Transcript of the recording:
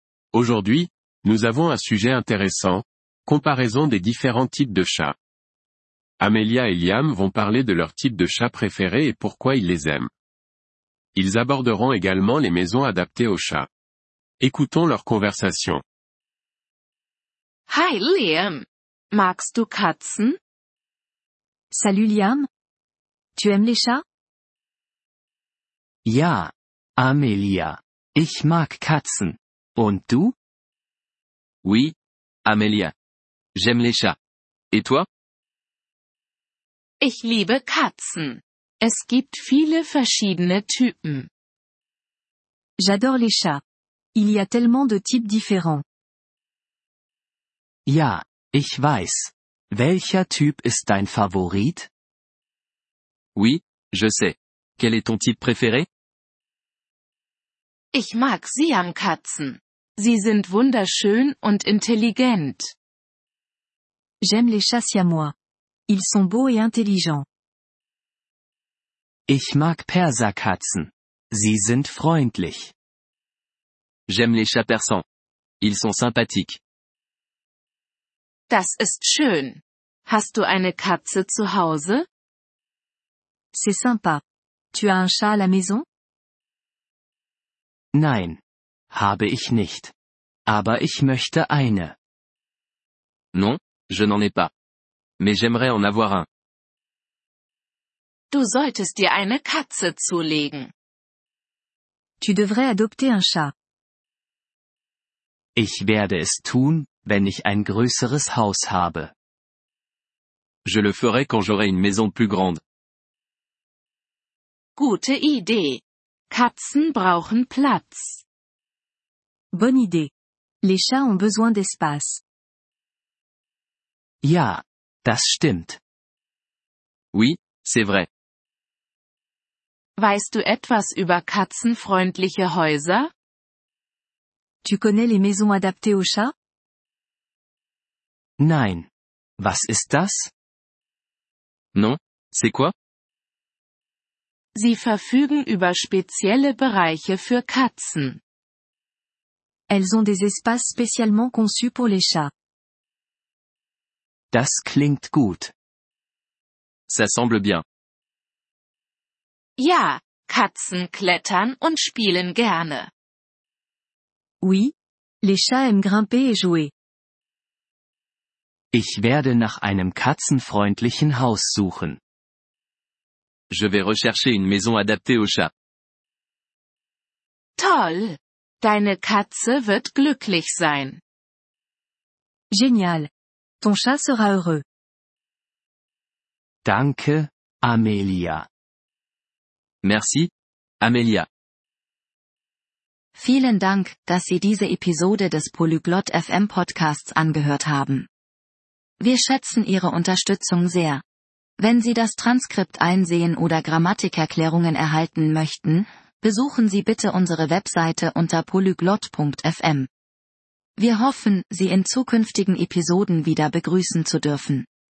Aujourd'hui, nous avons un sujet intéressant, comparaison des différents types de chats. Amelia et Liam vont parler de leur type de chat préféré et pourquoi ils les aiment. Ils aborderont également les maisons adaptées aux chats. Écoutons leur conversation. Hi Liam. Magst du Katzen? Salut Liam. Tu aimes les chats? Ja, Amelia. Ich mag Katzen. Und du? Oui, Amelia. J'aime les chats. Et toi? Ich liebe Katzen. Es gibt viele verschiedene Typen. J'adore les chats. Il y a tellement de types différents. Ja, ich weiß. Welcher Typ ist dein Favorit? Oui, je sais. Quel est ton type préféré? Ich mag Siamkatzen. Sie sind wunderschön und intelligent. J'aime les chats siamois. Ils sont beaux et intelligents. Ich mag Perserkatzen. Sie sind freundlich. J'aime les chats persans. Ils sont sympathiques. Das ist schön. Hast du eine Katze zu Hause? C'est sympa. Tu as un chat à la maison? Nein. Habe ich nicht. Aber ich möchte eine. Non, je n'en ai pas. Mais j'aimerais en avoir un. Du solltest dir eine Katze zulegen. Tu devrais adopter un chat. Ich werde es tun, wenn ich ein größeres Haus habe. Je le ferai quand j'aurai une maison plus grande. Gute Idee. Katzen brauchen Platz. Bonne idée. Les chats ont besoin d'espace. Ja, das stimmt. Oui, c'est vrai. Weißt du etwas über katzenfreundliche Häuser? Tu connais les maisons adaptées aux chats? Nein. Was ist das? Non, c'est quoi? Sie verfügen über spezielle Bereiche für Katzen. Elles ont des espaces spécialement conçus pour les chats. Das klingt gut. Ça semble bien. Ja, Katzen klettern und spielen gerne. Oui, les chats aiment grimper et jouer. Ich werde nach einem katzenfreundlichen Haus suchen. Je vais rechercher une maison adaptée aux chats. Toll! Deine Katze wird glücklich sein. Génial. Ton chat sera heureux. Danke, Amelia. Merci, Amelia. Vielen Dank, dass Sie diese Episode des Polyglot FM Podcasts angehört haben. Wir schätzen Ihre Unterstützung sehr. Wenn Sie das Transkript einsehen oder Grammatikerklärungen erhalten möchten, besuchen Sie bitte unsere Webseite unter polyglot.fm. Wir hoffen, Sie in zukünftigen Episoden wieder begrüßen zu dürfen.